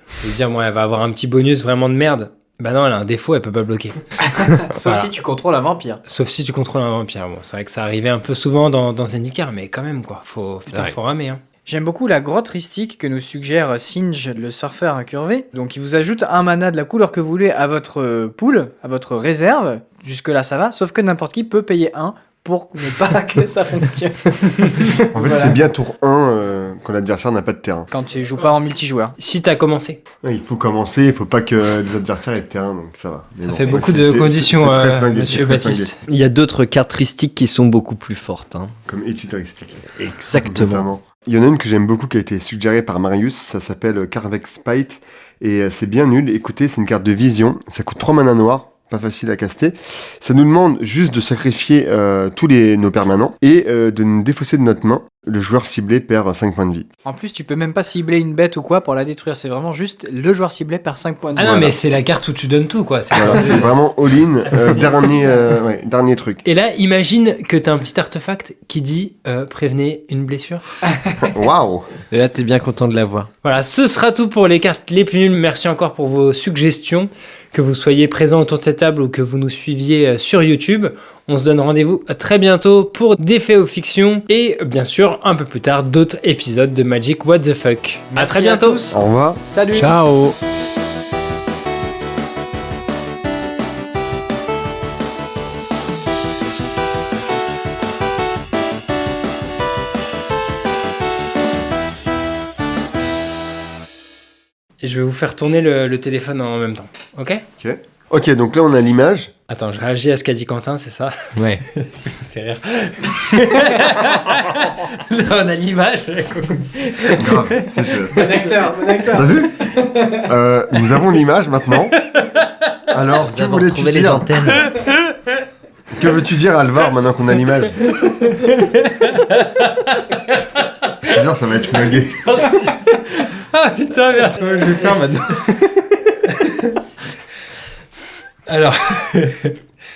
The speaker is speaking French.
Je veux dire, moi, elle va avoir un petit bonus vraiment de merde. Bah non, elle a un défaut, elle peut pas bloquer. Sauf Voilà. si tu contrôles un vampire. Sauf si tu contrôles un vampire. Bon, c'est vrai que ça arrivait un peu souvent dans, dans Zendikar, mais quand même, quoi. Faut, putain, Ouais. faut ramer. Hein. J'aime beaucoup la grotte ristique que nous suggère euh, Singe, le surfeur incurvé. Donc il vous ajoute un mana de la couleur que vous voulez à votre euh, pool, à votre réserve. Jusque-là ça va, sauf que n'importe qui peut payer un pour ne pas que ça fonctionne. En fait, Voilà. c'est bien tour 1 quand l'adversaire n'a pas de terrain. Quand tu joues pas en multijoueur. Si t'as commencé. Ouais, Il faut commencer, il faut pas que les adversaires aient de terrain, donc ça va. Mais Ça bon, fait ouais, beaucoup c'est- de c'est- conditions, c'est- c'est très euh, flingué, monsieur c'est très flingué. Baptiste. Il y a d'autres cartes tristiques qui sont beaucoup plus fortes. hein. Comme étude touristique. Exactement. notamment. Il y en a une que j'aime beaucoup qui a été suggérée par Marius, ça s'appelle euh, Carvex Spite, et euh, c'est bien nul. Écoutez, c'est une carte de vision, ça coûte 3 manas noirs, pas facile à caster. Ça nous demande juste de sacrifier euh, tous les, nos permanents et euh, de nous défausser de notre main. le joueur ciblé perd 5 points de vie. En plus, tu peux même pas cibler une bête ou quoi pour la détruire. C'est vraiment juste le joueur ciblé perd 5 points de Ah vie. non, Voilà. mais c'est la carte où tu donnes tout, quoi. C'est- Voilà, c'est vraiment all-in, euh, dernier, euh, ouais, dernier truc. Et là, imagine que t'as un petit artefact qui dit euh, prévenez une blessure. Waouh Et là, t'es bien content de l'avoir. Voilà, ce sera tout pour les cartes les plus nulles. Merci encore pour vos suggestions. Que vous soyez présents autour de cette table ou que vous nous suiviez euh, sur YouTube. On se donne rendez-vous très bientôt pour des faits aux fictions et euh, bien sûr un peu plus tard d'autres épisodes de Magic What the Fuck. à Merci très bientôt. tous. Au revoir Salut Ciao Et je vais vous faire tourner le, le téléphone en même temps. Ok Ok, donc là on a l'image. Attends, je réagis à ce qu'a dit Quentin, c'est ça Ouais. Ça me fait rire. Là, on a l'image. Grave, c'est sûr. Bon acteur, bon acteur T'as vu Euh, Nous avons l'image maintenant. Alors, que hein voulais-tu trouvé les dire antennes. Que veux-tu dire, Alvar, maintenant qu'on a l'image Je veux dire, ça va être flingué. Ah putain, merde. je vais faire maintenant. Alors.